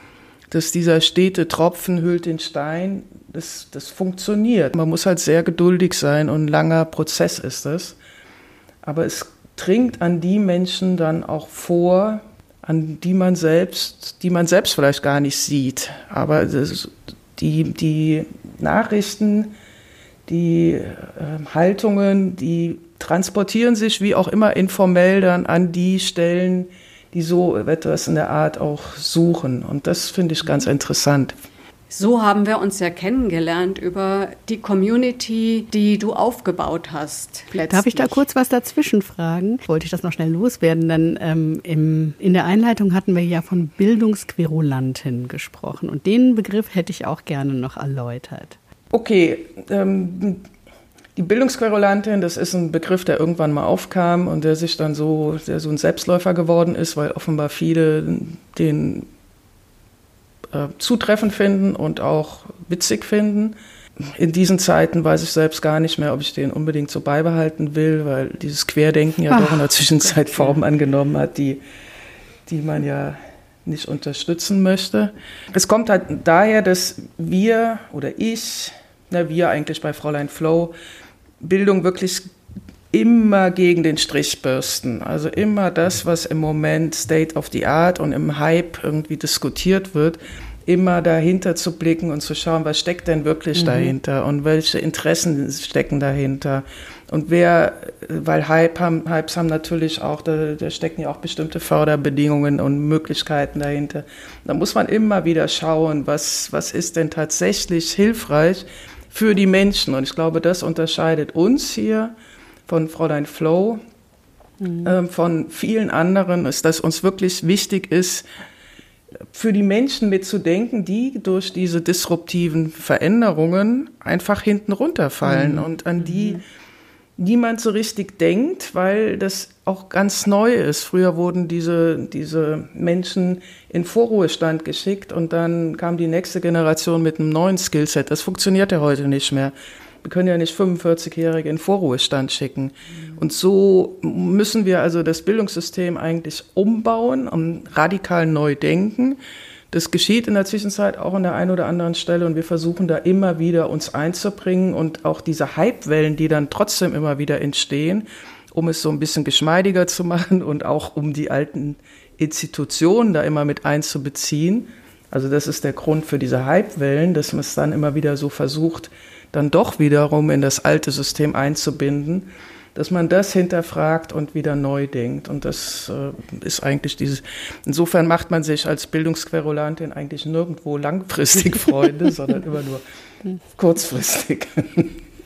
dass dieser stete Tropfen hüllt den Stein, das, das funktioniert. Man muss halt sehr geduldig sein und ein langer Prozess ist das. Aber es dringt an die Menschen dann auch vor, an die man selbst, die man selbst vielleicht gar nicht sieht. Aber die, die Nachrichten, die äh, Haltungen, die transportieren sich wie auch immer informell dann an die Stellen, die so etwas in der Art auch suchen. Und das finde ich ganz interessant. So haben wir uns ja kennengelernt über die Community, die du aufgebaut hast. Letztlich. Darf ich da kurz was dazwischen fragen? Wollte ich das noch schnell loswerden? Dann ähm, im, in der Einleitung hatten wir ja von Bildungsquerulanten gesprochen und den Begriff hätte ich auch gerne noch erläutert. Okay, ähm, die Bildungsquerulantin, das ist ein Begriff, der irgendwann mal aufkam und der sich dann so, der so ein Selbstläufer geworden ist, weil offenbar viele den äh, zutreffend finden und auch witzig finden. In diesen Zeiten weiß ich selbst gar nicht mehr, ob ich den unbedingt so beibehalten will, weil dieses Querdenken ja Ach, doch in der Zwischenzeit Formen angenommen hat, die, die man ja nicht unterstützen möchte. Es kommt halt daher, dass wir oder ich, na wir eigentlich bei Fräulein Flow, Bildung wirklich immer gegen den Strich bürsten. Also immer das, was im Moment State of the Art und im Hype irgendwie diskutiert wird, immer dahinter zu blicken und zu schauen, was steckt denn wirklich mhm. dahinter und welche Interessen stecken dahinter. Und wer, weil Hype haben, Hypes haben natürlich auch, da, da stecken ja auch bestimmte Förderbedingungen und Möglichkeiten dahinter. Da muss man immer wieder schauen, was, was ist denn tatsächlich hilfreich für die Menschen. Und ich glaube, das unterscheidet uns hier von Fräulein Flow, mhm. äh, von vielen anderen, ist, dass uns wirklich wichtig ist, für die Menschen mitzudenken, die durch diese disruptiven Veränderungen einfach hinten runterfallen mhm. und an die mhm. niemand so richtig denkt, weil das auch ganz neu ist. Früher wurden diese, diese Menschen in Vorruhestand geschickt und dann kam die nächste Generation mit einem neuen Skillset. Das funktioniert ja heute nicht mehr. Wir können ja nicht 45-Jährige in Vorruhestand schicken. Und so müssen wir also das Bildungssystem eigentlich umbauen und radikal neu denken. Das geschieht in der Zwischenzeit auch an der einen oder anderen Stelle und wir versuchen da immer wieder uns einzubringen und auch diese Hypewellen, die dann trotzdem immer wieder entstehen, um es so ein bisschen geschmeidiger zu machen und auch um die alten Institutionen da immer mit einzubeziehen. Also das ist der Grund für diese Hypewellen, dass man es dann immer wieder so versucht, dann doch wiederum in das alte System einzubinden, dass man das hinterfragt und wieder neu denkt. Und das äh, ist eigentlich dieses, insofern macht man sich als Bildungsquerulantin eigentlich nirgendwo langfristig Freunde, sondern immer nur kurzfristig.